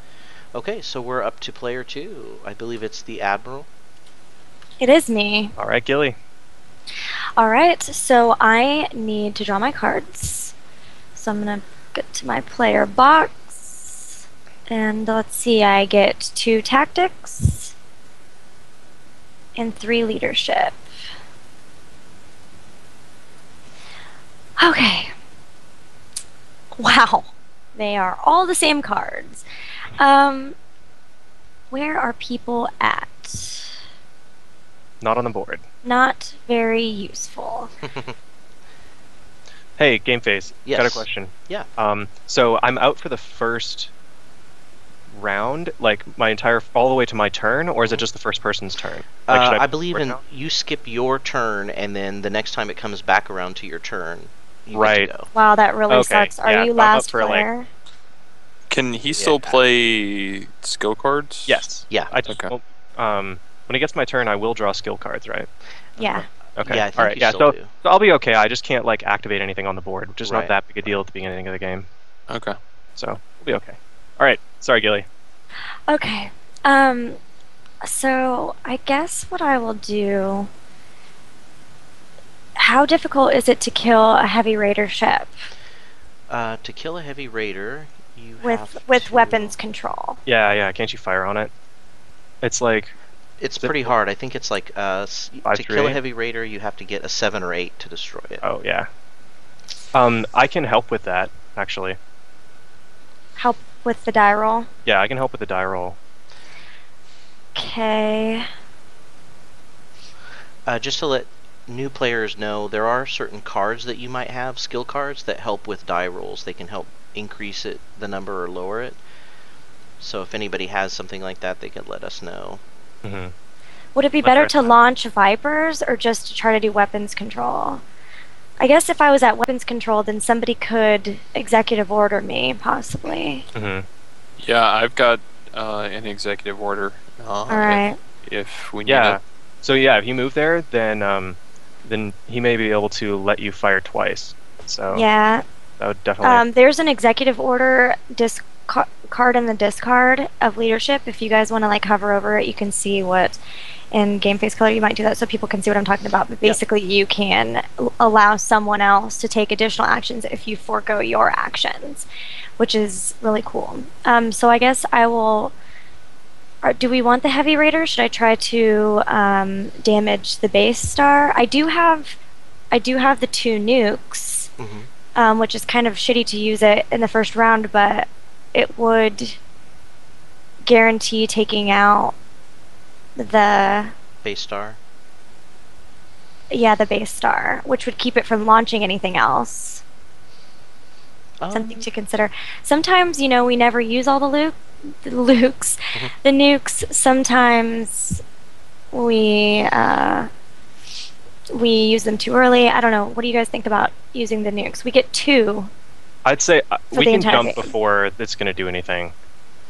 Okay, so we're up to player two. I believe it's the admiral. It is me. All right, Gilly. All right, so I need to draw my cards. So I'm gonna get to my player box, and let's see. I get two tactics and three leadership. Okay. Wow, they are all the same cards. Um, where are people at? Not on the board. Not very useful. Hey, Game Face. Got a question. Yeah. Um, so I'm out for the first round, like my entire all the way to my turn, or is it just the first person's turn? Like, Uh, should I believe in out? you skip your turn, and then the next time it comes back around to your turn, you Right. go. Wow, that really Okay, sucks. Are yeah, you last for, like- player? Can he still Yeah. play skill cards? Yes. Yeah. I just, Okay. well, um, when it gets my turn, I will draw skill cards, right? yeah. Okay. Yeah, I think All right. you yeah. still So, do. so I'll be okay. I just can't like activate anything on the board, which is Right. not that big a deal at the beginning of the game. Okay. So we'll be okay. All right. Sorry, Gilly. Okay. Um. So I guess what I will do. How difficult is it to kill a heavy raider ship Uh, to kill a heavy raider, you with have with to- weapons control? Yeah. Yeah. Can't you fire on it? It's like It's Is it- pretty hard. I think it's like uh, Five to through kill a heavy raider, you have to get a seven or eight to destroy it. oh yeah. Um, I can help with that actually. Help with the die roll. Yeah, I can help with the die roll. Okay. Uh, just to let new players know, there are certain cards that you might have, skill cards that help with die rolls. They can help increase it, the number, or lower it. So if anybody has something like that, they can let us know. hmm Would it be better to launch Vipers or just to try to do weapons control? I guess if I was at weapons control, then somebody could executive order me, possibly. hmm Yeah, I've got uh, an executive order. Uh, All right. If, if we need Yeah. it. So yeah, if you move there, then um, then he may be able to let you fire twice. So Yeah. that would definitely. Um, there's an executive order discard card in the discard of leadership. If you guys want to like hover over it, you can see what in game face color you might do that so people can see what I'm talking about. But basically, you can l- allow someone else to take additional actions if you forego your actions, which is really cool. Um, so I guess I will. Do we want the heavy raider? Should I try to um, damage the base star? I do have, I do have the two nukes hmm um, which is kind of shitty to use it in the first round, but it would guarantee taking out the Base star. yeah the base star, which would keep it from launching anything else. Something to consider. Sometimes you know we never use all the Luke, the Lukes, Mhm. the nukes. Sometimes we uh, we use them too early. I don't know. What do you guys think about using the nukes? We get two. I'd say uh, for we the can entire jump game. before it's going to do anything.